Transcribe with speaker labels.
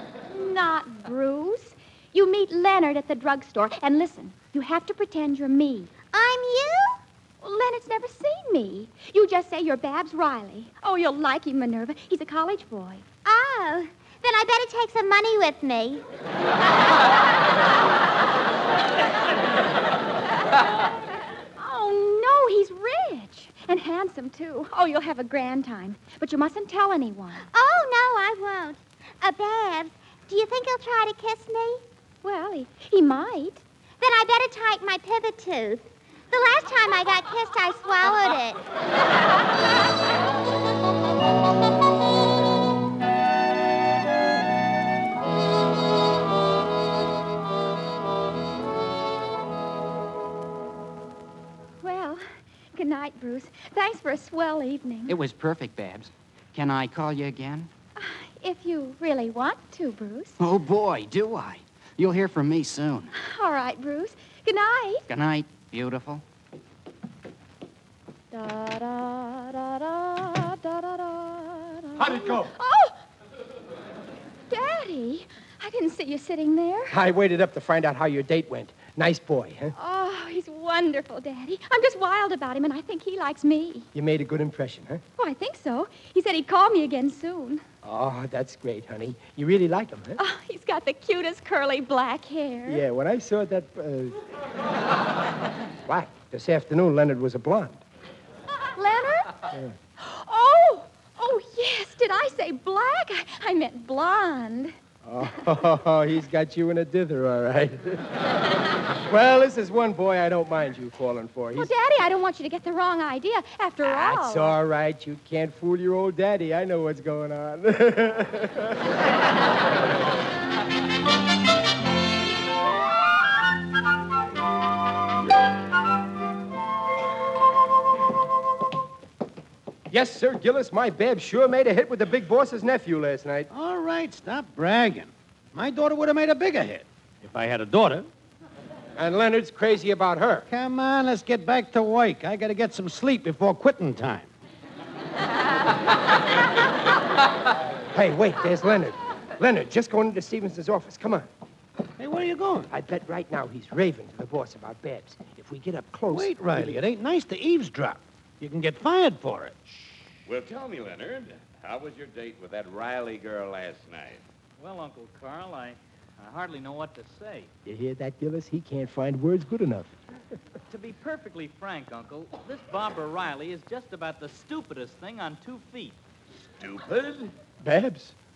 Speaker 1: Not Bruce. You meet Leonard at the drugstore, and listen, you have to pretend you're me.
Speaker 2: I'm you?
Speaker 1: Well, Leonard's never seen me. You just say you're Babs Riley. Oh, you'll like him, Minerva. He's a college boy.
Speaker 2: Oh, then I better take some money with me.
Speaker 1: Oh, no, he's rich and handsome, too. Oh, you'll have a grand time. But you mustn't tell anyone.
Speaker 2: Oh, no, I won't. Uh, Babs, do you think he'll try to kiss me?
Speaker 1: Well, he, he might.
Speaker 2: Then I better tighten my pivot tooth. The last time I got kissed, I swallowed it.
Speaker 1: Well, good night, Bruce. Thanks for a swell evening.
Speaker 3: It was perfect, Babs. Can I call you again?
Speaker 1: If you really want to, Bruce.
Speaker 3: Oh, boy, do I. You'll hear from me soon.
Speaker 1: All right, Bruce. Good night.
Speaker 3: Good night, beautiful.
Speaker 1: Da da da da da da da.
Speaker 4: How'd it go?
Speaker 1: Oh! Daddy, I didn't see you sitting there.
Speaker 5: I waited up to find out how your date went. Nice boy, huh?
Speaker 1: Oh, he's wonderful, Daddy. I'm just wild about him, and I think he likes me.
Speaker 5: You made a good impression, huh?
Speaker 1: Oh, I think so. He said he'd call me again soon.
Speaker 5: Oh, that's great, honey. You really like him, huh?
Speaker 1: Oh, he's got the cutest curly black hair.
Speaker 5: Yeah, when I saw that. Uh... black. This afternoon, Leonard was a blonde.
Speaker 1: Leonard? Oh! Oh, yes. Did I say black? I, I meant blonde.
Speaker 5: Oh, he's got you in a dither, all right. well, this is one boy I don't mind you calling for.
Speaker 1: Well,
Speaker 5: He's.
Speaker 1: Daddy, I don't want you to get the wrong idea. After all.
Speaker 5: That's all right. You can't fool your old daddy. I know what's going on. yes, sir, Gillis. My Bab sure made a hit with the big boss's nephew last night.
Speaker 4: All right, stop bragging. My daughter would have made a bigger hit if I had a daughter.
Speaker 5: And Leonard's crazy about her.
Speaker 4: Come on, let's get back to work. I got to get some sleep before quitting time.
Speaker 5: Hey, wait, there's Leonard. Leonard, just going into Stevenson's office. Come on.
Speaker 4: Hey, where are you going?
Speaker 5: I bet right now he's raving to the boss about Babs. If we get up close.
Speaker 4: Wait, Riley, it ain't nice to eavesdrop. You can get fired for it.
Speaker 6: Well, tell me, Leonard, how was your date with that Riley girl last night?
Speaker 7: Well, Uncle Carl, I, I hardly know what to say.
Speaker 5: You hear that, Gillis? He can't find words good enough.
Speaker 7: To be perfectly frank, Uncle, this Barbara Riley is just about the stupidest thing on two feet.
Speaker 6: Stupid?
Speaker 4: Babs.